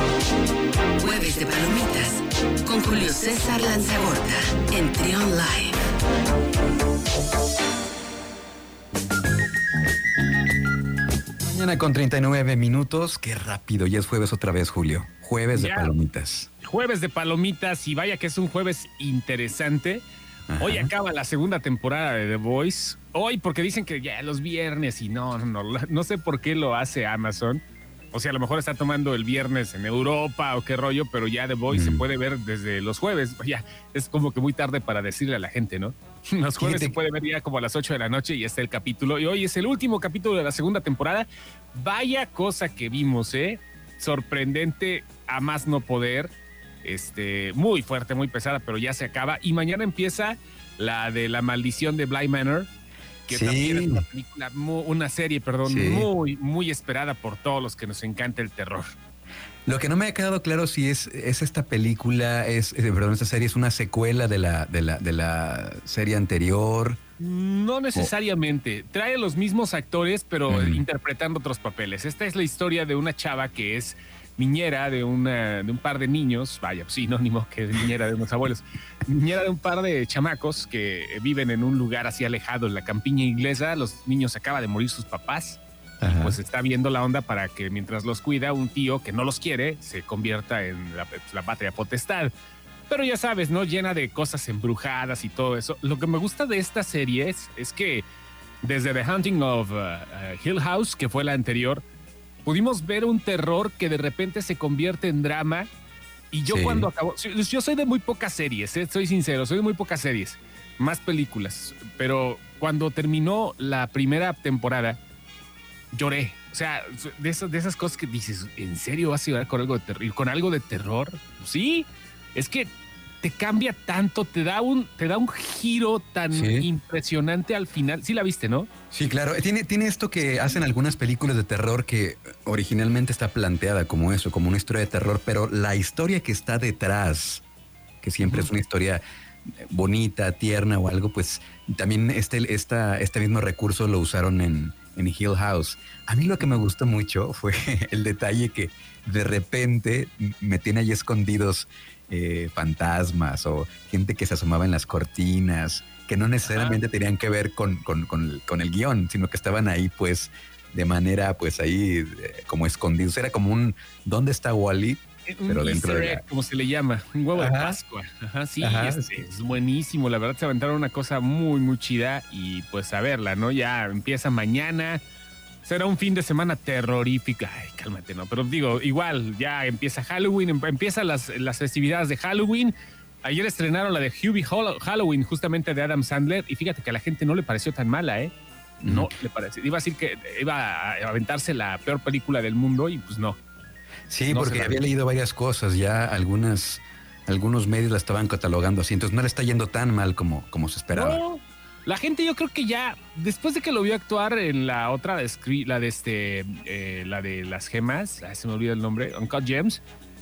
Jueves de Palomitas, con Julio César Lanzagorta, en Trion Live. Mañana con 39 minutos, qué rápido, ya es jueves otra vez, Julio. Jueves de palomitas. Jueves de palomitas y vaya que es un jueves interesante. Hoy acaba la segunda temporada de The Voice. Hoy porque dicen que ya los viernes y no, no, no, no sé por qué lo hace Amazon. O sea, a lo mejor está tomando el viernes en Europa o qué rollo, pero ya The Voice se puede ver desde los jueves. Ya es como que muy tarde para decirle a la gente, ¿no? Los jueves se puede ver ya como a las 8 de la noche y está el capítulo. Y hoy es el último capítulo de la segunda temporada. Vaya cosa que vimos, ¿eh? Sorprendente a más no poder. Este, muy fuerte, muy pesada, pero ya se acaba. Y mañana empieza la de la maldición de Bly Manor, que Sí. también es una película, una serie, perdón, Sí. muy, muy esperada por todos los que nos encanta el terror. Lo que no me ha quedado claro si es, es esta película, es, eh, perdón, esta serie es una secuela de la, de la, de la serie anterior. No necesariamente. Trae los mismos actores, pero interpretando otros papeles. Esta es la historia de una chava que es niñera de, una, de un par de niños, vaya, pues, sinónimo que es niñera de unos abuelos, niñera de un par de chamacos que viven en un lugar así alejado en la campiña inglesa. Los niños acaba de morir sus papás. Ajá. Pues está viendo la onda para que mientras los cuida, un tío que no los quiere se convierta en la, pues, la patria potestad. Pero ya sabes, ¿no? Llena de cosas embrujadas y todo eso. Lo que me gusta de esta serie es, es que desde The Hunting of uh, uh, Hill House, que fue la anterior, pudimos ver un terror que de repente se convierte en drama. Y yo Sí. cuando acabó, yo soy de muy pocas series, ¿eh? soy sincero, soy de muy pocas series, más películas. Pero cuando terminó la primera temporada, lloré. O sea, de esas, de esas cosas que dices, ¿en serio vas a llorar con algo de terror? ¿Y con algo de terror? Sí, es que te cambia tanto, te da un, te da un giro tan Sí. impresionante al final. Sí la viste, ¿no? Sí, claro. Tiene, tiene esto que hacen algunas películas de terror que originalmente está planteada como eso, como una historia de terror, pero la historia que está detrás, que siempre es una historia bonita, tierna o algo, pues también este, esta, este mismo recurso lo usaron en, en Hill House. A mí lo que me gustó mucho fue el detalle que de repente me tiene ahí escondidos eh, fantasmas o gente que se asomaba en las cortinas, que no necesariamente tenían que ver con, con, con el, con el guion, sino que estaban ahí pues de manera pues ahí eh, como escondidos. Era como un ¿dónde está Wally? Pero un dentro de la- como se le llama, un huevo de. Pascua. Ajá, sí, Ajá, este, sí. es buenísimo. La verdad se aventaron una cosa muy, muy chida y pues a verla, ¿no? Ya empieza mañana. Será un fin de semana terrorífico. Ay, cálmate, ¿no? Pero digo, igual, ya empieza Halloween, em- empiezan las, las festividades de Halloween. Ayer estrenaron la de Hubie Hall- Halloween, justamente de Adam Sandler, y fíjate que a la gente no le pareció tan mala, ¿eh? No le pareció. Iba a decir que iba a aventarse la peor película del mundo y pues no. Sí, No porque había leído varias cosas, ya algunas, algunos medios la estaban catalogando así, entonces no le está yendo tan mal como, como se esperaba. No, la gente yo creo que ya, después de que lo vio actuar en la otra, la de este, eh, la de las gemas, se me olvida el nombre, Uncut Gems,